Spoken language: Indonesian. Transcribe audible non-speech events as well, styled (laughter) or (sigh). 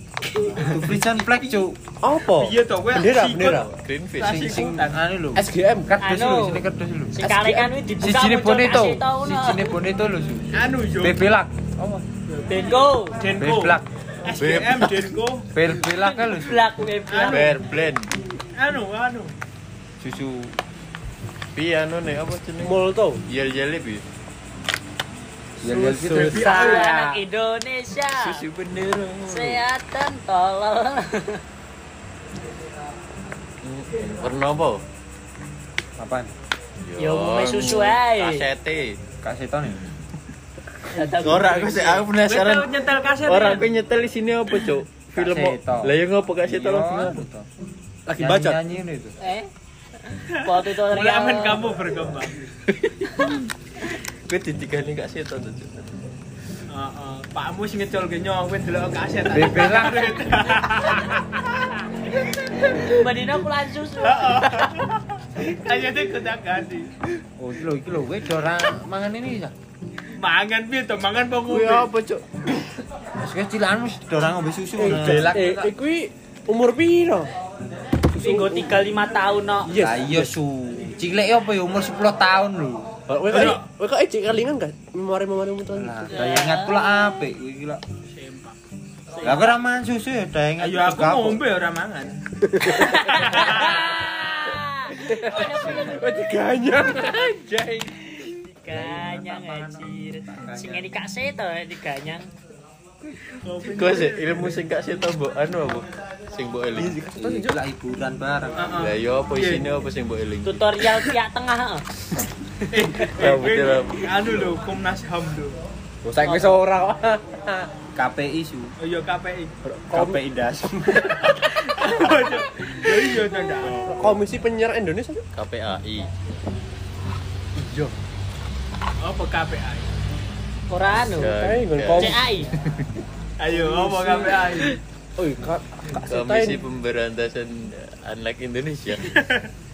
Vision flag cuk. Apa? Iya toh, gue Bendera, sikut. bendera. Greenfish. sing Kasih sing ikutan. anu lho. SGM Kardus lho, Anu. sini kardus lho. Sing kalekan kuwi Si dibuka jine muncul boneto. kasih tau Si ngono. jine boneto lho, Su. Anu yo. Bebelak, Dengo. Denko. bebelak, SGM Denko. bebelak lho. Su. Blak kuwi blak. Bear blend. Anu, anu. Susu Piano nih apa jenenge? Molto. Yel jelebi. yel-yel gitu. Salah anak Indonesia. Susu bendera. Sehatan tolol. Warna apa? Apaan? Ya, umumnya susu ae. Kasete. Kasih tau nih. Ora aku sih aku Gue penasaran. nyetel kaset. Ora ya. aku nyetel di sini apa, Cuk? Film Kak Seto. Lah ya ngopo Kak Seto langsung? Iya, toh. Lagi Nyanyi- bacot. Nyanyi ini tuh. Eh. Waktu itu Mulai amin kamu berkembang. Gue ditigani Kak Seto tuh, Cuk. Heeh. Pakmu sing ngecol ge nyong kowe delok kaset. Bebelak. Badina kulan susu. Kaset itu kudu ganti. Oh, iki lho, iki lho, kowe dorang mangan ini ya. Mangan piye to? Mangan apa Kuwi kuwi? apa, Cuk? Wis kecilan wis dorang ngombe susu. Belak. Eh, eh, kuwi umur piro? Minggu 35 tahun no. Yes. Lah iya su. Cilik apa ya umur 10 tahun lho. Kowe kok kowe kok ejek kelingan gak? Memori-memori mutu Nah. Lah, gitu. daya ingat pula apik kuwi iki lho. Lah aku ora mangan susu ya daya ingat. Ayo aku juga apa. ngombe ora mangan. Kowe diganyang. Ganyang anjir. Sing ngene Kak Seto eh, diganyang. Gue sih ilmu sing Kak Seto mbok anu apa? Sing mbok eling. Iki lah hiburan bareng. Lah ya apa isine apa sing mbok eling? Tutorial pihak tengah. eh. Eh, Ya, betul, Bang. anu lho Komnas HAM lho. Wes saiki wis ora. KPI su. Oh iya KPI. KPI (laughs) das. Ya iya tanda. Komisi Penyiaran Indonesia. KPAI. Apa KPI? Ora anu. Eh, nggon Ya, kom. CAI. Ayo apa KPI? Oi, Oh, iya, Kak. Kak Komisi Setain. Pemberantasan Anak Indonesia.